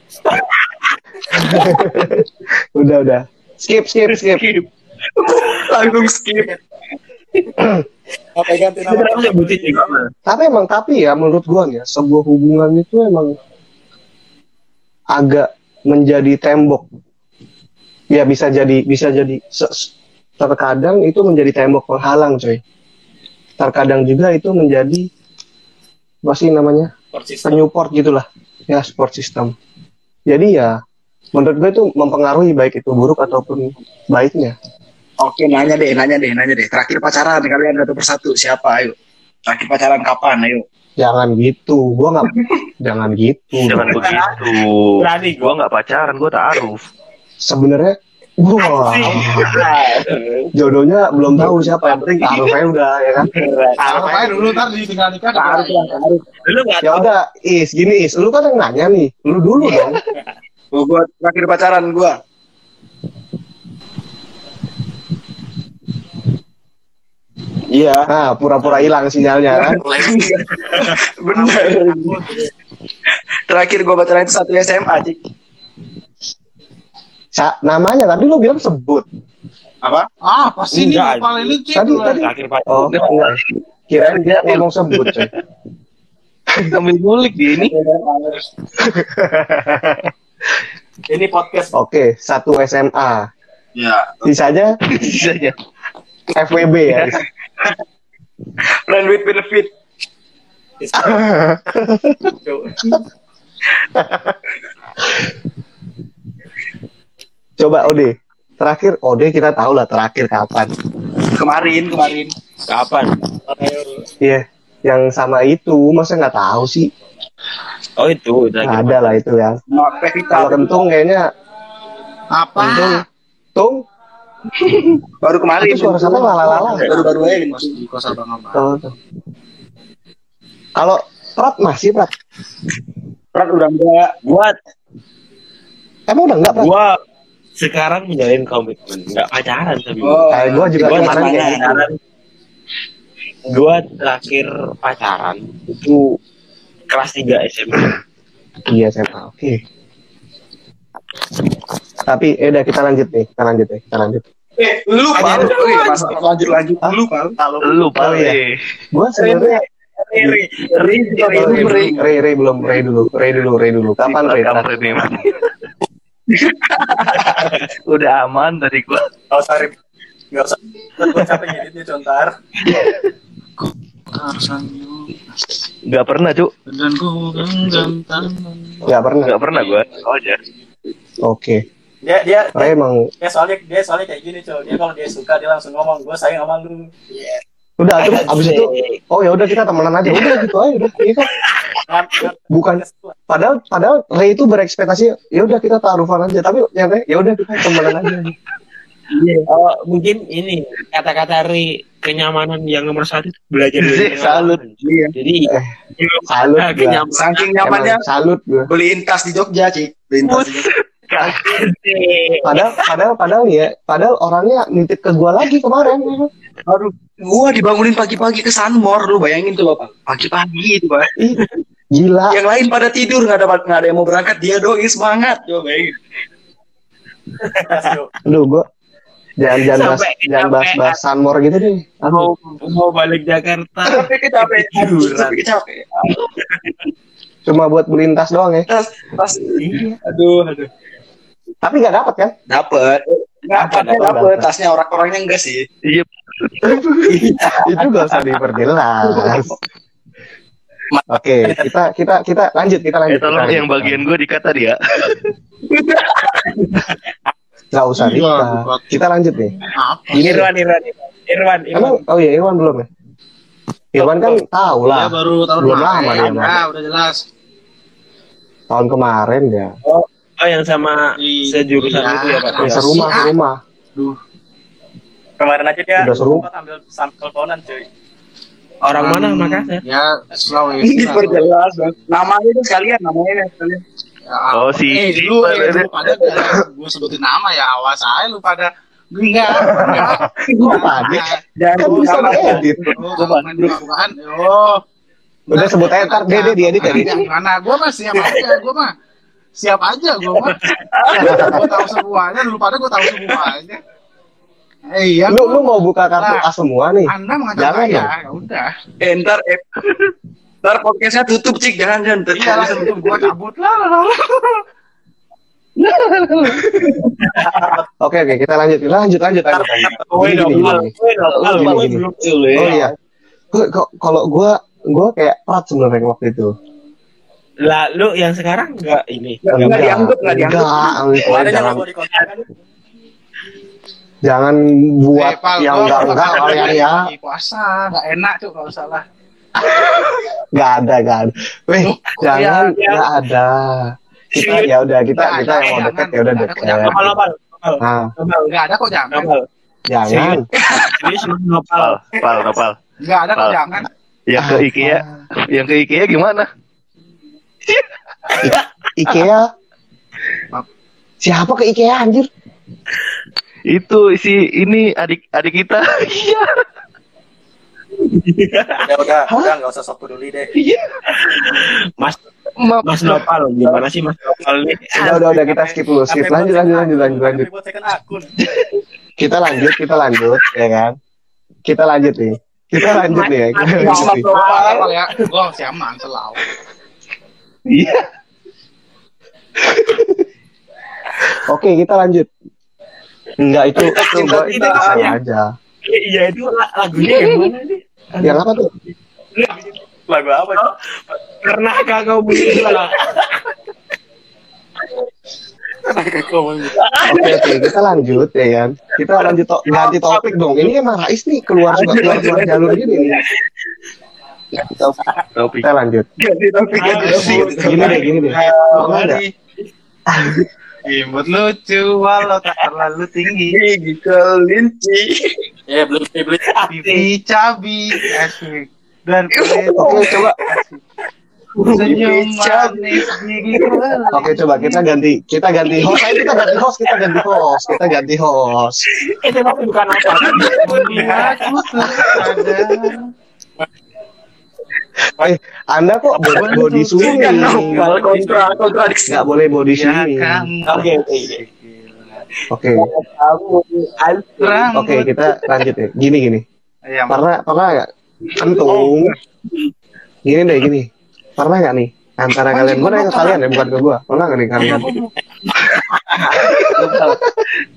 Udah, udah. Skip, skip, skip. Langsung skip. apa ganti? Mas? Tapi emang tapi ya menurut gua nih ya, sebuah hubungan itu emang agak menjadi tembok. Ya bisa jadi bisa jadi terkadang itu menjadi tembok penghalang, coy. Terkadang juga itu menjadi apa sih namanya? persis penyupport gitulah ya support system jadi ya menurut gue itu mempengaruhi baik itu buruk ataupun baiknya Oke, nanya deh, nanya deh, nanya deh. Terakhir pacaran kalian satu persatu siapa? Ayo. Terakhir pacaran kapan? Ayo. jangan gitu gua nggak jangan gitu Jangan begitu. Berani Gua nggak pacaran, gua taaruf. Sebenarnya wah. Jodohnya belum tahu siapa. yang penting taruhnya udah ya kan? Taruh aja dulu ntar di tinggal nikah. Taruh lah, taruh. Lu nggak ya udah is gini is. Lu kan yang nanya nih. Lu dulu dong. Oh, gua terakhir pacaran gua. Iya. nah pura-pura hilang sinyalnya kan? Bener. Terakhir gua pacaran itu satu SMA, Cik. Sa- namanya tadi lu bilang sebut Apa? Ah, pasti ini Nopal ini. Tadi- tadi. Oh kirain dia ngomong sebut coy Sambil ngulik dia ini. ini podcast oke satu SMA Ya. sisanya Sisanya. FWB ya Friend with benefit. Coba Ode. Terakhir Ode kita tahu lah terakhir kapan. Kemarin, kemarin. Kapan? Iya, yang sama itu masa nggak tahu sih? Oh itu terakhir. Ada lah itu ya. Kalau kentung kayaknya Apa? kentung, tung, Baru kemarin. itu suara siapa lalalala. Baru-baru aja ini. Kos di kos abang abang. Oh. Kalau Prat masih Prat, Prat udah enggak. Gua emang udah nggak Prat? gua sekarang menjalin komitmen, nggak pacaran tapi. Oh. Kayak gue juga Gua kemarin kayak gitu. pacaran. Gua terakhir pacaran itu kelas 3 SMA. Iya SMA. Oke. Tapi eh udah kita lanjut nih, kita lanjut nih, kita lanjut. Eh, lu pal. Lanjut lanjut dulu pal. Lu Pal. Oh, iya. eh. Gua sebenarnya Ri, Ray, Ray, Ray, Ray belum Ray dulu, Ray dulu, Ray dulu. Kapan Ray? Kampret nih. Udah aman tadi gua. Gak usah ribet. Gak usah. Gue capek ngeditnya contar. Gak pernah, Cuk. Dan. Gak pernah. Gak pernah gua. Oh aja. Oke. Dia dia Ray emang dia soalnya dia soalnya kayak gini cuy. Dia kalau dia suka dia langsung ngomong gue sayang sama lu. Iya. Udah terus abis itu oh ya udah kita temenan aja udah gitu aja udah Iya ngap- bukan padahal padahal Ray itu berekspektasi ya udah kita taruhan aja tapi nyatanya ya udah kita temenan aja Oh, mungkin ini kata-kata Ri kenyamanan yang nomor satu belajar dari salut. pengalaman. Jadi Eh, salut kenyamanan. Saking nyamannya salut gue beliin tas di Jogja, Cik. Beliin tas di Jogja. Padahal padahal padahal ya padahal orangnya nitip ke gua lagi kemarin? Aduh, gua dibangunin pagi-pagi ke Sunmore, lu bayangin tuh Bapak. Pagi-pagi itu, Pak. Gila Yang lain pada tidur, nggak ada nggak ada yang mau berangkat, dia doang semangat. Coba bayangin. Aduh gua jangan jangan bahas jangan bahas bahas Sunmore gitu deh mau mau balik Jakarta. Tapi kecapean, Tiduran. tapi kecapean. cuma buat beli tas doang ya Tas, tas. Aduh, aduh. Tapi nggak dapat kan Dapet. Nggak Dapet, dapet, dapet. dapet. Tasnya orang-orangnya enggak sih. Iya. itu gak usah diperjelas oke kita kita kita lanjut kita Eh lanjut tolong Kita yang lanjut. bagian gua dikat tadi ya. nggak usah Iya, Rika. buat- kita lanjut nih Apa? Gini Irwan, Irwan, Irwan, emang Irwan. oh iya Irwan belum ya Irwan kan tahu Ya lah baru tahun Belum lama dia, Ya, udah jelas. tahun kemarin ya Oh, yang sama Iya. sejurusan itu ya, Pak. yang Iya. serumah Si A. serumah Kemarin aja dia Udah seru. sempat ambil sampel konan cuy. Orang mana Hmm, Makassar? Ya, Sulawesi. Diperjelas, Bang. Namanya itu sekalian, namanya sekalian. Ya, Oh, si- eh, si- lu, eh, lu pada gue sebutin nama ya, awas aja lu pada enggak, enggak. Gua pada. Jangan kan bisa diedit Oh, main bukaan, oh. udah sebut aja ntar dede dia edit ya Dit. Gimana? Gue mah siap aja, gue mah siap aja gue mah. gue tahu semuanya, lu pada gue tahu semuanya. Eh, iya, lu gua- lu mau buka kartu Nah. A semua nih Anda mengajak Jangan saya, ya udah. Eh, ntar, eh, ntar podcastnya tutup, Cik. Jangan, jangan. Iya lah, itu gue cabut lah. oke oke kita lanjut kita lanjut lanjut lanjut, Gini, gini, gini. Gini, dulu ya. oh iya kalau gua gua kayak prat sebenarnya waktu itu Lah, lu yang sekarang enggak ini. Nggak nggak dianggap, nggak dianggap. enggak, jangan mau dikontrakan jangan buat Eh, Pal, yang enggak enggak kalian ya Puasa, nggak enak tuh kalau salah. nggak ada nggak ada weh jangan iya. nggak ada kita ya udah kita kita yang mau deket ya udah jangan. Nopal, nopal, nah nopal, Nggak ada kok jangan. nopal. jangan Serius nopal. Pal, pal, nopal. Nggak ada kok jangan. Yang ke IKEA, yang ke IKEA gimana? Ikea siapa ke Ikea anjir Itu si ini adik adik kita. Iya. ya udah udah nggak usah sok peduli deh Mas. Mas Nopal, gimana sih Mas Nopal nih? udah udah udah kita skip dulu skip lanjut lanjut lanjut lanjut lanjut Sampai buat second akun kita lanjut kita lanjut ya kan kita lanjut nih kita lanjut nih ya kita Mas- lanjut nih. Nopal ya, gue siaman selalu. Iya. oke kita lanjut. Enggak itu itu iseng yang- aja. Iya itu la- lagunya yang mana nih? yang apa tuh? Lagu apa tuh Pernahkah kau bilang? oke oke kita lanjut ya kan? Kita lanjut to ganti topik dong. Ini emang Rais nih keluar keluar keluar jalur gini nih Topik. kita lanjut Ganti topik, ganti topik. gini deh gini deh Oh. Imut lucu walau tak terlalu tinggi. Gigi kelinci. ya beli beli Pipi cabi asik dan oke coba senyum manis gigi. Oke coba kita ganti kita ganti host ayo kita ganti host kita ganti host kita ganti host Itu tapi bukan apa. Aku tersadar Eh, Anda kok bo- body swimming? Nopal kontra kontradiksi. Nggak boleh body swimming. Oke, oke. Oke, Terang. oke kita lanjut ya. Gini gini. Iya, Pernah pernah nggak kentung? Gini deh gini. Pernah nggak nih antara kalian? Gue nanya ke kalian ya, bukan ke gue. Pernah nggak nih kalian?